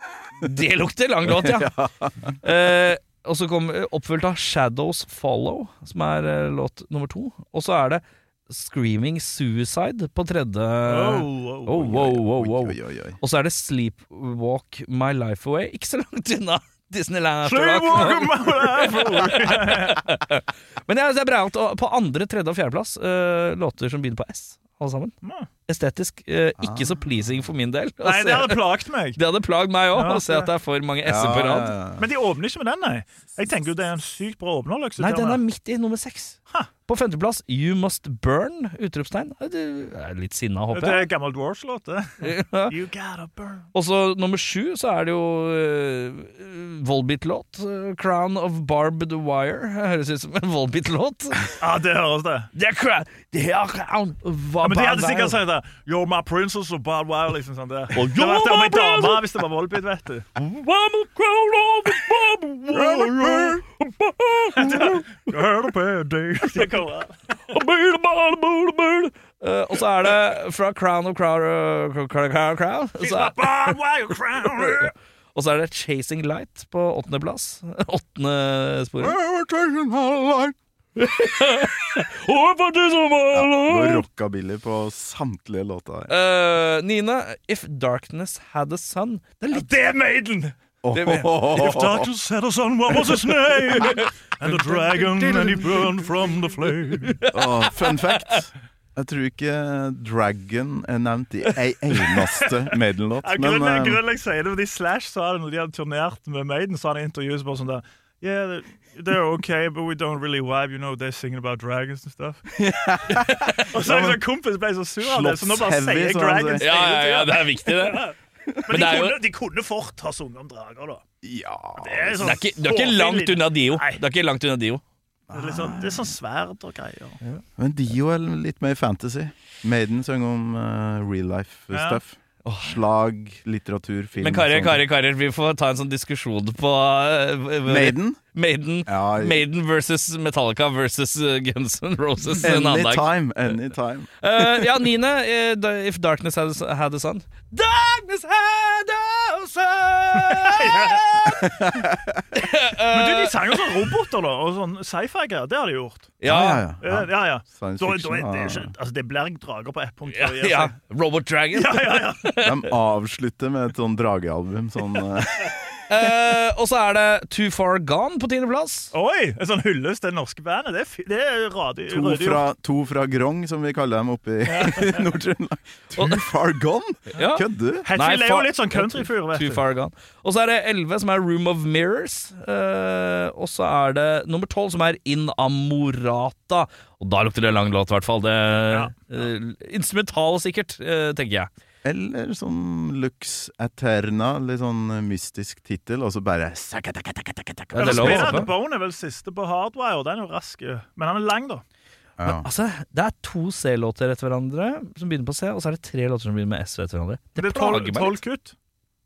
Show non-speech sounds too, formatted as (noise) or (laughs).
Det lukter lang låt, (laughs) ja. Eh, og så kom eh, oppfylt av Shadows Follow, som er eh, låt nummer to. Og så er det Screaming Suicide på tredje. Oh, Oh, oh. wow, wow, wow. Oi, oi, oi. Og så er det Sleepwalk My Life Away. Ikke så langt unna (laughs) Disneyland. After Dark. Sleepwalk my (laughs) life away. Men jeg, det er bra at å- på andre, tredje og fjerdeplass eh, låter som begynner på S, alle sammen. Ja. Estetisk eh, ikke så pleasing for min del. Nei, det hadde (laughs) det, plaget meg. hadde plagd meg òg, Ja, å se at det er for mange S-er på rad. Men de åpner ikke med den, nei. Jeg tenker jo det er en sykt bra åpner. Liksom, Nei, den er midt i nummer seks. Ha. På femteplass You Must Burn! Utropstegn. Eh, Det er litt sinna, Det håper jeg. er gammel Dwarfs-låt, det. Ja. You gotta burn. Og så nummer sju så er det jo uh, Volbeat-låt. eh, 'Crown of Barbed Wire'. Høres ut som en Volbeat-låt. Ja, det høres det. Det er cra- det er crown of Ja, men de barbed hadde sikkert wire. sagt det. You're my princess og Bob Wow, liksom sånn det. Og det you're hadde vært om my ei dame princess. hvis det var Volbeat, vet du. I'm a crown of a barbed wire. (laughs) Gotta pay a day. Det kommer an. Eh, og så er det fra 'Crown of Crown, eh, crown, crown, crown She's så er, my Bob Wow crown. (laughs) Og så er det 'Chasing Light' på åttendeplass. (laughs) Åttende sporet. Nå rockabilly på samtlige låter her. Eh, Nina, If Darkness Had a Sun (laughs) Det er litt Det er Maiden! (laughs) If Åhåhåhå. darkness had a son, what was his name? And the dragon, and he burned from the flame. Åh, Fun fact. Jeg tror ikke Dragon er nevnt i ei eneste (laughs) Maiden-låt. Ja, Men grunnen, eh, grunnen jeg sier det, fordi Slash sa det når de hadde turnert med Maiden, sa han i intervjuet bare sånn der Yeah, they're okay, but we don't really vibe, you know, they're singing about dragons and (laughs) stuff. (laughs) og så er det sånn kompis ble så sur av det, så nå bare Slottsheavy, sier jeg som han dragons. sier. hele tiden. er viktig, (laughs) det. Men det de er jo- kunne, de kunne fort ha sunget om drager, da. ja Det er, sånn Det er ikke, det er ikke hårfin langt liten- unna Dio. Nei. Det er ikke langt unna Dio. Det er litt sånn, det er sånn sverd og greier. Men Dio er litt mer fantasy. Maiden sang om eh, real life Ja. stuff. Slag, litteratur, film Men Kari, sånn. Kari, Kari, vi får ta en sånn diskusjon på eh, Maiden? Maiden, Ja, Maiden versus Metallica versus eh, Guns N' Roses en annen dag. anytime, anytime. Eh, ja, Nina, eh, da- If Darkness Had, a- had a Sun. Darkness had a sun! Men du, de sang jo sånn roboter, da, og sånn sci-fi-greier. Det har de gjort. (laughs) Ja, ja, ja, ja. Ja, ja. ja. Science Da, da, fiction. er det, ja. ikke, altså, det blir drager på ett punkt. ja, og det gir ja. seg. Robot Dragon. De avslutter med et sånn dragealbum. Sånn, (laughs) eh, Eh, og så er det Too Far Gone på tiendeplass. Oi! En sånn hyllest til det norske bandet. Det er, fi- det er radig, to, ryddig fra, gjort. to fra Grong, som vi kaller dem oppe (laughs) i Nord-Trøndelag. Too far gone? Ja. Kødder du? Nei, Hetfield er fa- jo litt sånn countryfyr, vet Too du. far gone Og så er det 11 som er Room of Mirrors eh, Og så er det nummer 12 som er In Amorata Og da lukter det lang låt i hvert fall det, eh, Instrumental sikkert, eh, tenker jeg Eller som Lux Aterna, litt sånn mystisk tittel, og så bare Ja, det er lov å Spinner håpe. at Bone er vel siste på Hardwire, og den er jo rask. Men han er lang, da. ja. Altså, det er to C-låter etter hverandre Som begynner på C, og så er det tre låter som begynner med S etter hverandre Det, Det er tolv plager meg tolv litt kutt.